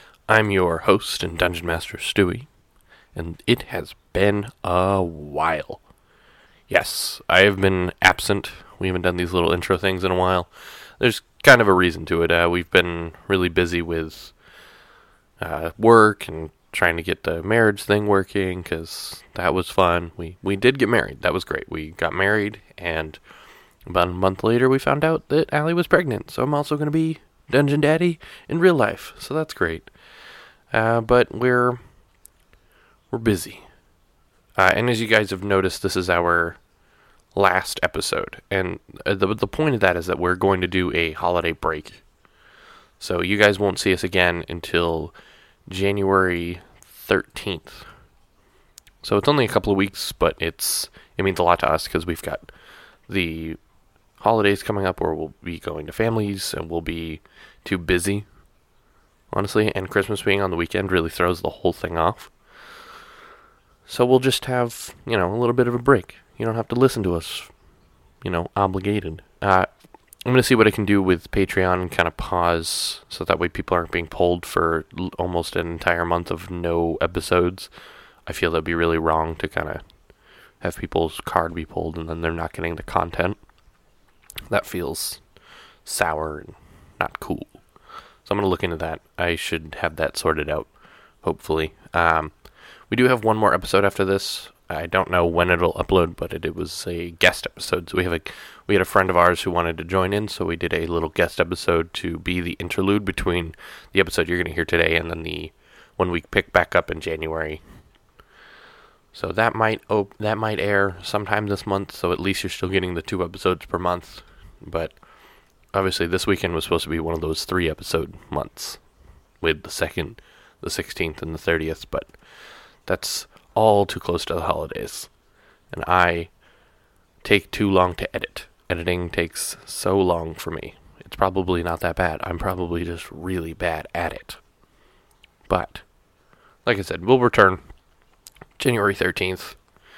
I'm your host and Dungeon Master Stewie, and it has been a while. Yes, I have been absent. We haven't done these little intro things in a while. There's kind of a reason to it. Uh, we've been really busy with uh, work and trying to get the marriage thing working because that was fun. We we did get married. That was great. We got married, and about a month later, we found out that Allie was pregnant. So I'm also going to be Dungeon Daddy in real life. So that's great. Uh, but we're we're busy, uh, and as you guys have noticed, this is our last episode, and uh, the the point of that is that we're going to do a holiday break. So you guys won't see us again until January 13th. So it's only a couple of weeks, but it's it means a lot to us because we've got the holidays coming up where we'll be going to families and we'll be too busy. Honestly, and Christmas being on the weekend really throws the whole thing off. So we'll just have, you know, a little bit of a break. You don't have to listen to us, you know, obligated. Uh, I'm going to see what I can do with Patreon and kind of pause so that way people aren't being pulled for l- almost an entire month of no episodes. I feel that'd be really wrong to kind of have people's card be pulled and then they're not getting the content. That feels sour and not cool. So I'm going to look into that. I should have that sorted out, hopefully. Um, we do have one more episode after this. I don't know when it'll upload, but it, it was a guest episode. So we have a we had a friend of ours who wanted to join in, so we did a little guest episode to be the interlude between the episode you're going to hear today and then the one we pick back up in January. So that might op- that might air sometime this month. So at least you're still getting the two episodes per month. But obviously, this weekend was supposed to be one of those three episode months, with the second, the sixteenth, and the thirtieth. But that's all too close to the holidays, and I take too long to edit. Editing takes so long for me. It's probably not that bad. I'm probably just really bad at it. But like I said, we'll return January 13th.